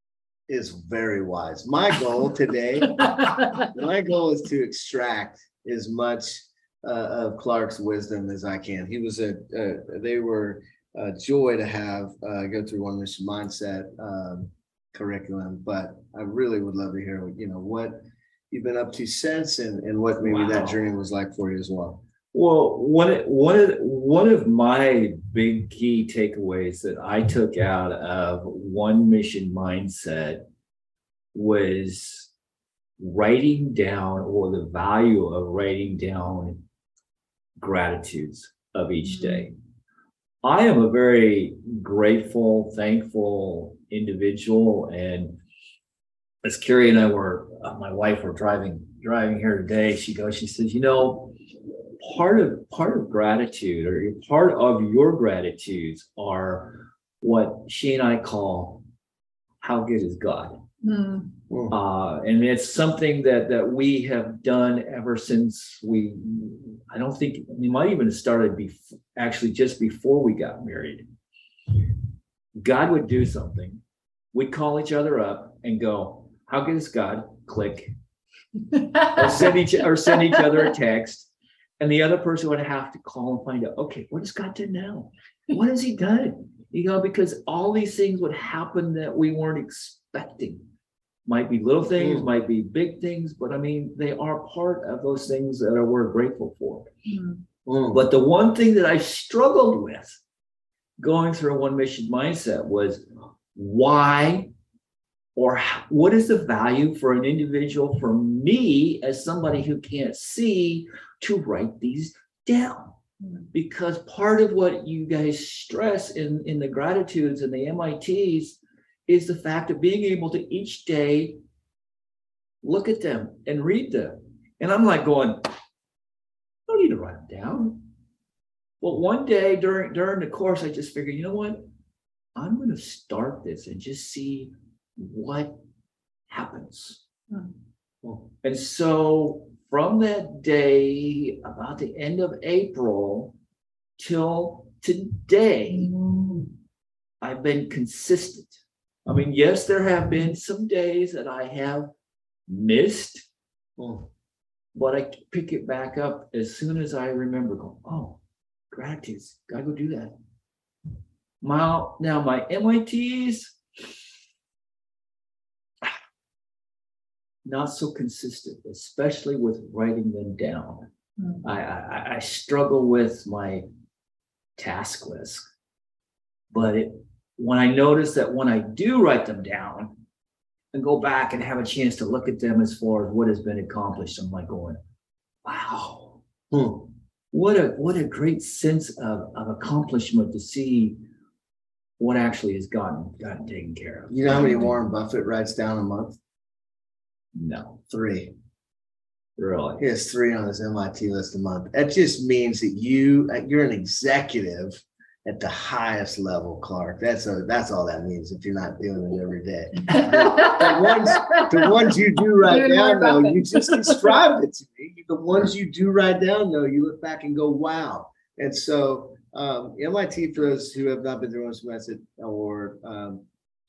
is very wise. My goal today, my goal is to extract as much uh, of Clark's wisdom as I can. He was a, uh, they were a joy to have uh, go through one mission mindset um, curriculum, but I really would love to hear, you know, what you've been up to since and, and what maybe Wow. that journey was like for you as well. Well, one one of one of my big key takeaways that I took out of one mission mindset was writing down or the value of writing down gratitudes of each Mhm. day. I am a very grateful, thankful individual, and as Carrie and I were, uh, my wife were driving driving here today. She goes, she says, you know, part of part of gratitude or part of your gratitudes are what she and I call how good is God. Hmm. Uh, and it's something that that we have done ever since we I don't think we might even have started before actually just before we got married. God would do something. We'd call each other up and go, How good is God? Click. Or send each or send each other a text. And the other person would have to call and find out, okay, what has God done now? What has he done? You know, because all these things would happen that we weren't expecting. Might be little things, Mm. might be big things, but I mean, they are part of those things that are, we're grateful for. Mm. But the one thing that I struggled with going through a one mission mindset was why or what is the value for an individual, for me as somebody who can't see, to write these down? Because part of what you guys stress in, in the gratitudes and the MITs is the fact of being able to each day look at them and read them. And I'm like going, I don't need to write them down. Well, one day during during the course, I just figured, you know what? I'm going to start this and just see what happens. Hmm. And so from that day, about the end of April till today, I've been consistent. I mean, yes, there have been some days that I have missed, Mm. but I pick it back up as soon as I remember, go, oh, gratitude, gotta go do that. My, now my MITs. Not so consistent, especially with writing them down. Mm. I, I, I- I struggle with my task list. But it, when I notice that when I do write them down and go back and have a chance to look at them as far as what has been accomplished, I'm like going, wow, Hmm. What a, what a great sense of, of accomplishment to see what actually has gotten, gotten taken care of. You know how many Warren Buffett writes down a month? No, Three. really. He has three on his MIT list a month. That just means that you, uh, you're an executive at the highest level, Clark. That's a, that's all that means if you're not doing it every day. The ones, the ones you do more down, though, you just described it to me. The ones you do write down, though, you look back and go, wow. And so um, MIT, for those who have not been through this method or um,